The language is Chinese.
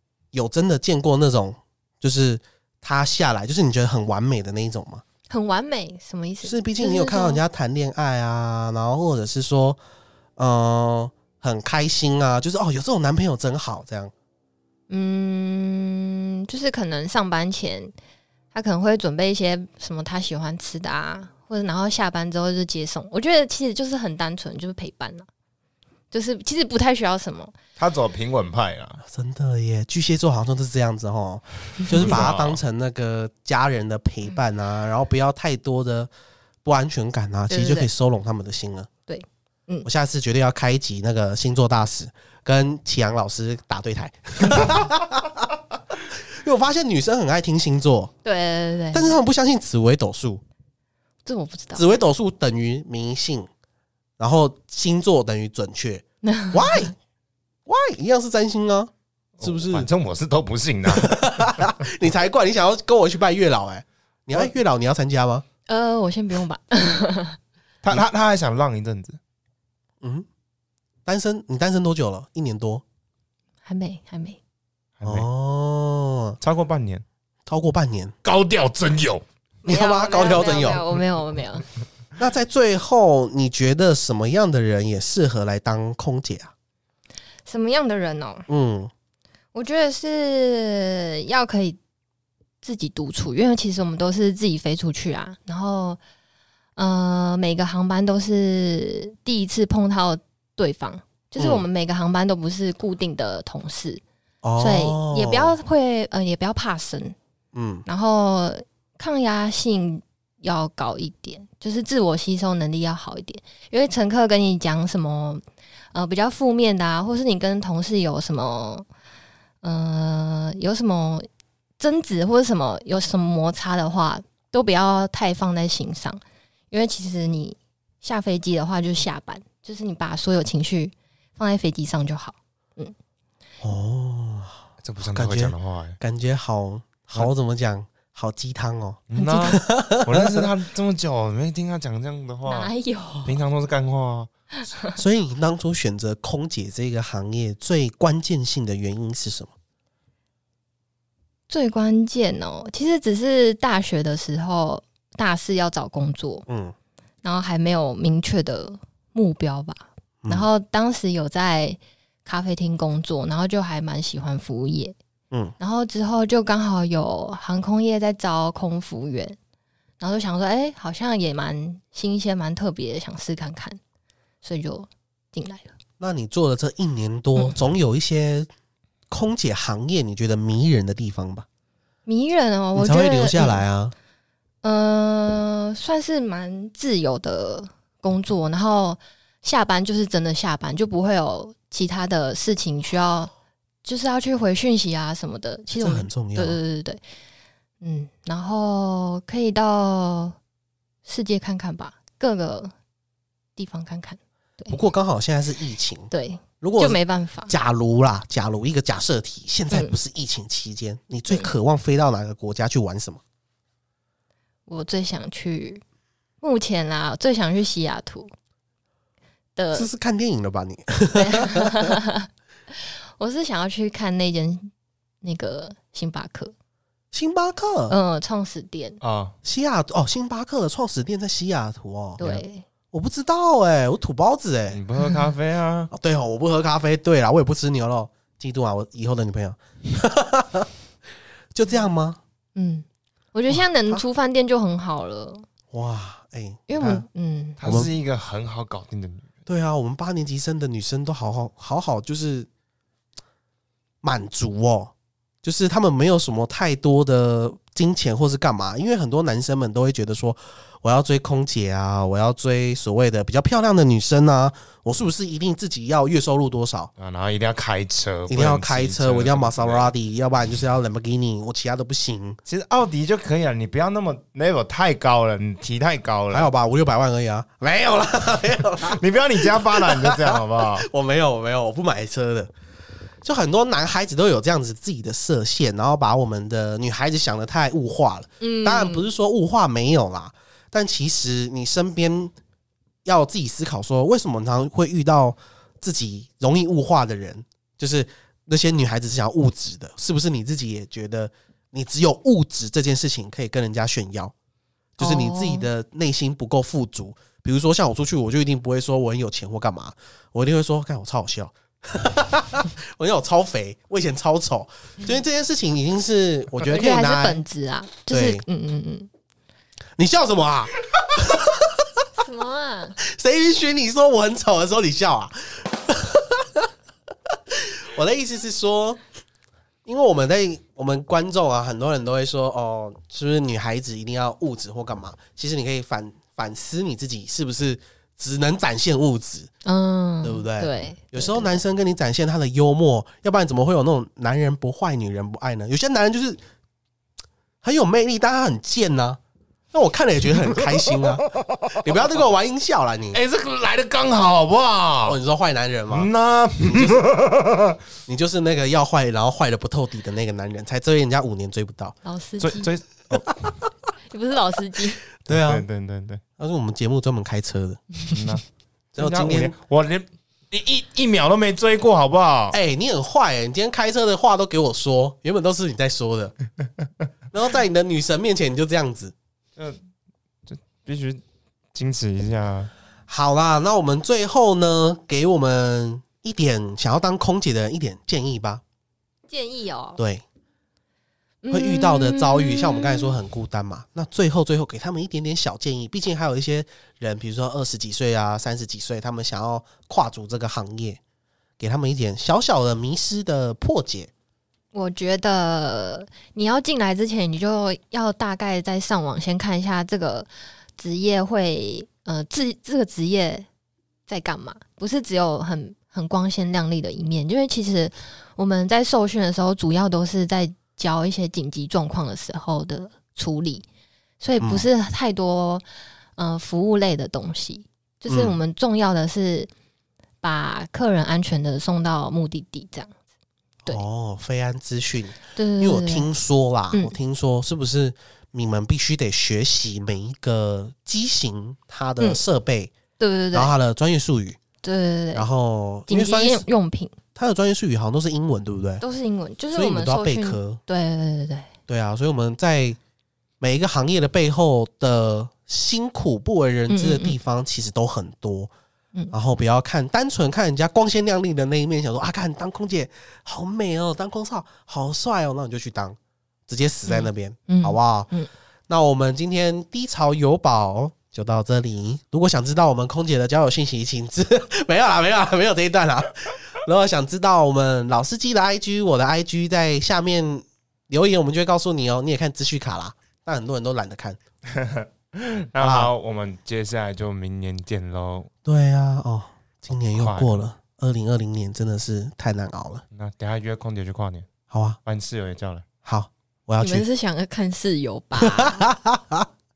有真的见过那种，就是他下来，就是你觉得很完美的那一种吗？很完美，什么意思？是，毕竟你有看到人家谈恋爱啊，然后或者是说，呃，很开心啊，就是哦，有这种男朋友真好，这样。嗯，就是可能上班前，他可能会准备一些什么他喜欢吃的啊，或者然后下班之后就接送。我觉得其实就是很单纯，就是陪伴啊，就是其实不太需要什么。他走平稳派啊啦。啊真的耶，巨蟹座好像都是这样子哦， 就是把它当成那个家人的陪伴啊，然后不要太多的不安全感啊，其嗯对实对就可以对收拢他们的心了。对，嗯我下次绝对要开一集那个星座大使，跟祁阳老师打对 台，因为我发现女生很爱听星座，对对对对，但是她们不相信紫微斗数。这我不知道。紫微斗数等于迷信，然后星座等于准确。Why? Why? 一样是占星啊，是不是？反正我是都不信的。啊 你才怪！你想要跟我去拜月老、欸？哎，你要月老，你要参加吗？呃，我先不用吧。他他他还想浪一阵子，嗯，单身，你单身多久了？一年多还没，还没。还没哦，超过半年。超过半年。高调真有，你他妈没有高挑真没有，没有。有我没有，我没有。那在最后，你觉得什么样的人也适合来当空姐啊？什么样的人哦？嗯，我觉得是要可以自己独处，因为其实我们都是自己飞出去啊，然后呃，每个航班都是第一次碰到对方，就是我们每个航班都不是固定的同事，哦，所以也不要会呃，也不要怕生，嗯然后抗压性要高一点，就是自我吸收能力要好一点。因为乘客跟你讲什么，呃，比较负面的啊，或是你跟同事有什么，呃，有什么争执或者什么有什么摩擦的话，都不要太放在心上，因为其实你下飞机的话就下班，就是你把所有情绪放在飞机上就好。哦，这不像他会讲的话哎、感觉好好怎么讲？好鸡汤哦，嗯呐，我认识他这么久，没听他讲这样的话哪，有？平常都是干话啊。所以你当初选择空姐这个行业最关键性的原因是什么？最关键哦，其实只是大学的时候，大四要找工作，嗯，然后还没有明确的目标吧。嗯然后当时有在咖啡厅工作，然后就还蛮喜欢服务业，嗯，然后之后就刚好有航空业在招空服员，然后就想说，哎、好像也蛮新鲜、蛮特别的，想试看看，所以就进来了。那你做了这一年多，嗯总有一些空姐行业你觉得迷人的地方吧？迷人哦，你我才觉得会留下来啊。呃，算是蛮自由的工作，然后下班就是真的下班，就不会有其他的事情需要，就是要去回讯息啊什么的。其实这我们很重要啊对。对对对对，嗯，然后可以到世界看看吧，各个地方看看。对，不过刚好现在是疫情，对，如果就没办法。假如啦，假如一个假设题，现在嗯不是疫情期间，你最渴望飞到哪个国家去玩什么？我最想去，目前啦，最想去西雅图的这是看电影了吧？你我是想要去看那间那个星巴克，星巴克、嗯、创始店，啊，西雅图哦，星巴克的创始店在西雅图哦。对，我不知道哎、我土包子哎、你不喝咖啡 啊？哦，对哦，我不喝咖啡。对啦，我也不吃牛肉。嫉妒啊，我以后的女朋友。 就这样吗？嗯，我觉得现在能出饭店就很好了，哇，哎、因为我你们、看嗯，她我们是一个很好搞定的女人。对啊，我们八年级生的女生都好好好好，就是满足哦，就是他们没有什么太多的金钱或是干嘛，因为很多男生们都会觉得说，我要追空姐啊，我要追所谓的比较漂亮的女生啊，我是不是一定自己要月收入多少？啊，然后一定要开车，一定要不能骑开车，我一定要什么玛之莎类的拉蒂，要不然就是要兰博基尼，我其他都不行。其实奥迪就可以了，啊你不要那么 level 太高了，你提太高还了，好吧，五六百万而已啊，没有啦，你不要你家发达你就这样好不 好？ 我没有，我没有，我不买车的。就很多男孩子都有这样子自己的设限，然后把我们的女孩子想的太物化了。嗯，当然不是说物化没有啦，但其实你身边要自己思考说，为什么常常会遇到自己容易物化的人？就是那些女孩子是想要物质的，是不是你自己也觉得你只有物质这件事情可以跟人家炫耀？就是你自己的内心不够富足。比如说像我出去，我就一定不会说我很有钱或干嘛，我一定会说，看我超好笑。 我因为我超肥，我以前超丑，所以这件事情已经是我觉得我可觉以得还拿是来本质啊，就是对嗯嗯嗯，你笑什么啊？什么啊？谁允许你说我很丑的时候你笑啊？ 我的意思是说，因为我们在我们观众啊，很多人都会说哦，是不是女孩子一定要物质或干嘛？其实你可以反反思你自己是不是只能展现物质？嗯，对不对对，有时候男生跟你展现他的幽默，要不然怎么会有那种男人不坏女人不爱呢？有些男人就是很有魅力，但他很贱呐、那我看了也觉得很开心啊！你不要再跟我玩音效了，你哎、这个来的刚好，好不好 哦，？你说坏男人吗？嗯呐，你就是那个要坏，然后坏的不透底的那个男人，才追人家五年追不到。老司追机，追，你不是老司 机，对啊对，对对对，他是我们节目专门开车的。嗯呐， 然后人家今五天年，我连你一一秒都没追过，好不好？哎、你很坏、欸，你今天开车的话都给我说，原本都是你在说的，然后在你的女神面前你就这样子。必须矜持一下。好啦，那我们最后呢，给我们一点想要当空姐的人一点建议吧。建议哦，对，会遇到的遭遇，像我们刚才说嗯，很孤单嘛。那最后最后给他们一点点小建议，毕竟还有一些人，比如说二十几岁啊、三十几岁，他们想要跨足这个行业，给他们一点小小的迷失的破解。我觉得你要进来之前，你就要大概在上网先看一下这个职业会，呃，这这个职业在干嘛，不是只有很很光鲜亮丽的一面，因为其实我们在受训的时候，主要都是在教一些紧急状况的时候的处理，所以不是太多嗯、呃服务类的东西，就是嗯我们重要的是把客人安全的送到目的地，这样。对哦，飞安资讯，对对对因为我对对听说啦，嗯我听说是不是你们必须得学习每一个机型它的嗯设备，对对对然后它的专业术语，对对对对然后因紧为专急业用用品它的专业术语好像都是英文，对不对？都是英文，就是所以我你们们都要受备训，课。对对对对对，对啊，所以我们在每一个行业的背后的辛苦、不为人知的地方，其实都很多。嗯然后不要看单纯看人家光鲜亮丽的那一面，想说啊，看当空姐好美哦，当空少好帅哦，那你就去当，直接死在那边，嗯，好不啊好？嗯那我们今天低潮有宝就到这里。如果想知道我们空姐的交友讯息，请知 没有啦，没有啦，没有这一段啦。如果想知道我们老司机的 IG，我的 IG 在下面留言，我们就会告诉你哦。你也看资讯卡啦，但很多人都懒得看。那好，我们接下来就明年见喽。对啊，哦，今年又好快过了，二零二零年真的是太难熬了。那等一下约空姐去跨年，好啊，把你室友也叫来。好，我要你们去。是想要看室友吧？